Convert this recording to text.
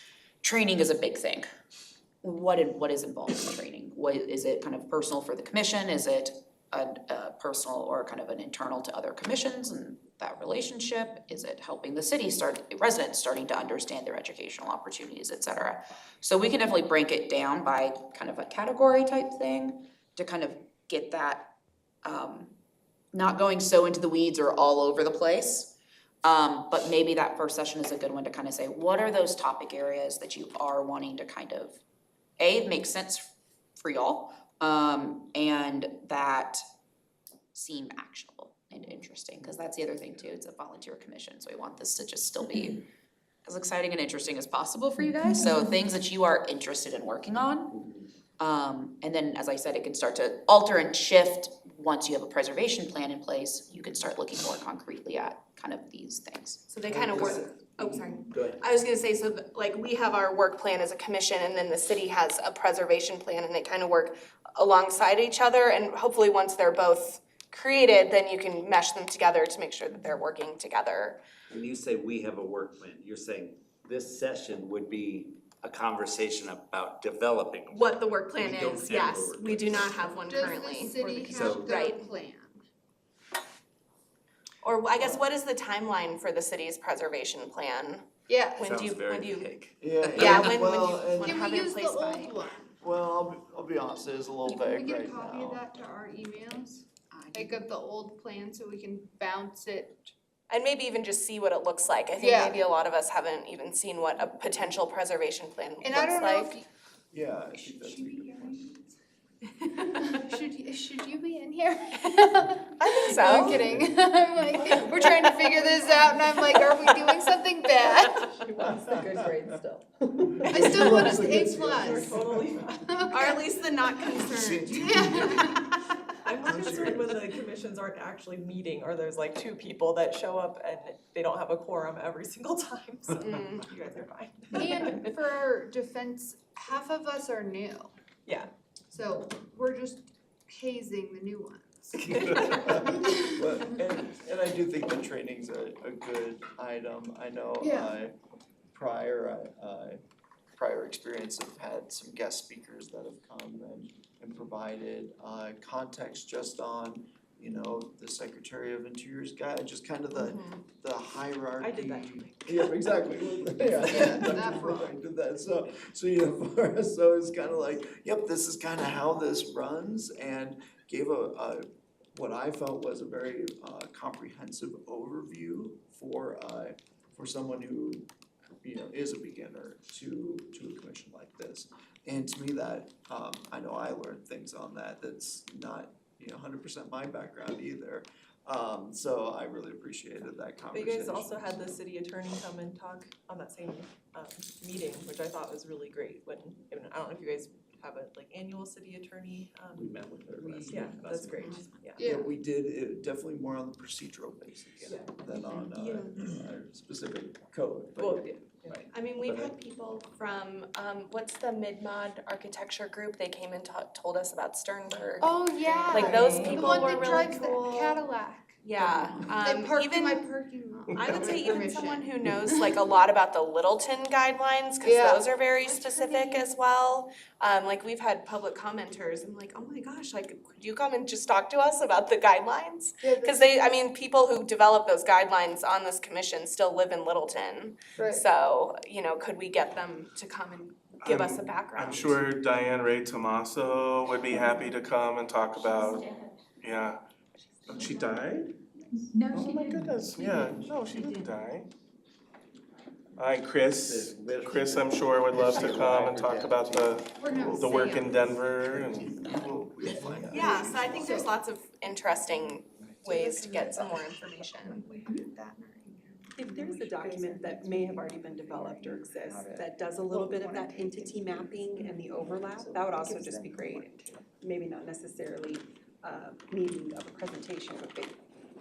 training is a big thing. What in what is involved in training? What, is it kind of personal for the commission? Is it a, a personal or kind of an internal to other commissions and that relationship? Is it helping the city start, residents starting to understand their educational opportunities, et cetera? So we can definitely break it down by kind of a category type thing to kind of get that um not going so into the weeds or all over the place. Um, but maybe that first session is a good one to kind of say, what are those topic areas that you are wanting to kind of, A, make sense for y'all, um, and that seem actionable and interesting, because that's the other thing too, it's a volunteer commission, so we want this to just still be as exciting and interesting as possible for you guys, so things that you are interested in working on. Um, and then, as I said, it can start to alter and shift. Once you have a preservation plan in place, you can start looking more concretely at kind of these things. So they kind of Because- work, oh, sorry. Go ahead. I was gonna say, so like we have our work plan as a commission and then the city has a preservation plan and they kind of work alongside each other and hopefully once they're both created, then you can mesh them together to make sure that they're working together. When you say we have a work plan, you're saying this session would be a conversation about developing. What the work plan We don't is, have a yes, work we do plan. not have one currently. Does the city So- have their Right. plan? Or I guess what is the timeline for the city's preservation plan? Yeah. When do you, Sounds very when do you, vague. Yeah, yeah, and- when, when do well, you and- wanna Can have we it in use the place by? old one? Well, I'll be, I'll be honest, it is a little Can we vague get a right copy of now. that to our emails? Like of the old plan so we can bounce it? And maybe even just see what it looks like. I think Yeah. maybe a lot of us haven't even seen what a potential preservation plan looks like. And I don't know if, you- Yeah, I think should that's a she be good point. here? Should, you- should you be in here? I think so. No, I'm kidding. I'm like, we're trying to figure this out and I'm like, are we doing something bad? She wants the good grade still. I still want us A plus. Totally. Or at least the not concerned. I'm more concerned when the commissions aren't actually meeting, or there's like two people that show up and they don't have a quorum every single time, so Mm-hmm. you guys are fine. And for our defense, half of us are new. Yeah. So we're just hazing the new ones. But, and, and I do think the training's a, a good item, I know Yeah. I, prior, I, I, prior experience have had some guest speakers that have come and, and provided, uh, context just on, you know, the Secretary of Interior's guide, just kind of Mm-hmm. the, the hierarchy. I did that. to Mike. Yeah, exactly. Yeah, Yeah, Dr. that Burbank frog. Did that, so, so you know, for us, so it's kind of like, yep, this is kind of how this runs and gave a, a, what I felt was a very uh, comprehensive overview for, uh, for someone who, you know, is a beginner to, to a commission like this. And to me that, um, I know I learned things on that, that's not, you know, hundred percent my background either. Um, so I really appreciated that But you conversation. guys also had the city attorney come and talk on that same, um, meeting, which I thought was really great, when, and I don't know if you guys have a, like, annual city attorney, We um, met with her last yeah, night. that's great, yeah. Yeah, Yeah. "Hmm, we did, it definitely more on the procedural basis Yeah. than on Yeah. uh our specific code, Well, but yeah, I mean, we've But I- had people from, um, what's the mid-mod architecture group? They came and ta- told us about Sternberg. Oh, yeah. Like those The The people one were that really drives the cool. Cadillac. Yeah, They um, parked in even, my parking lot. I would say without even permission. someone who knows like a lot about the Littleton guidelines, cause Yeah. those are very What's her specific name? as well. Um, like we've had public commenters, I'm like, oh my gosh, like, could you come and just talk to us about the guidelines? Yeah, Because they, I mean, people who develop those guidelines on this commission still live in Littleton. right. So, you know, could we get them to come and give us a I'm- background? I'm sure Diane Ray Tomaso would be happy to come and talk about, yeah. Oh, She died? No, Oh she my didn't. goodness, yeah, no, she didn't die. Hi, Chris. Live- Chris, I'm sure would love to come and talk about the, We're not the work in saying. Denver and, we'll we'll find out. Yeah, so I think there's lots of interesting ways to get some more information. If there's a document that may have already been developed or exists that does a little bit of that entity mapping and the overlap, that would also just be great. Maybe not necessarily a meaning of a presentation, but maybe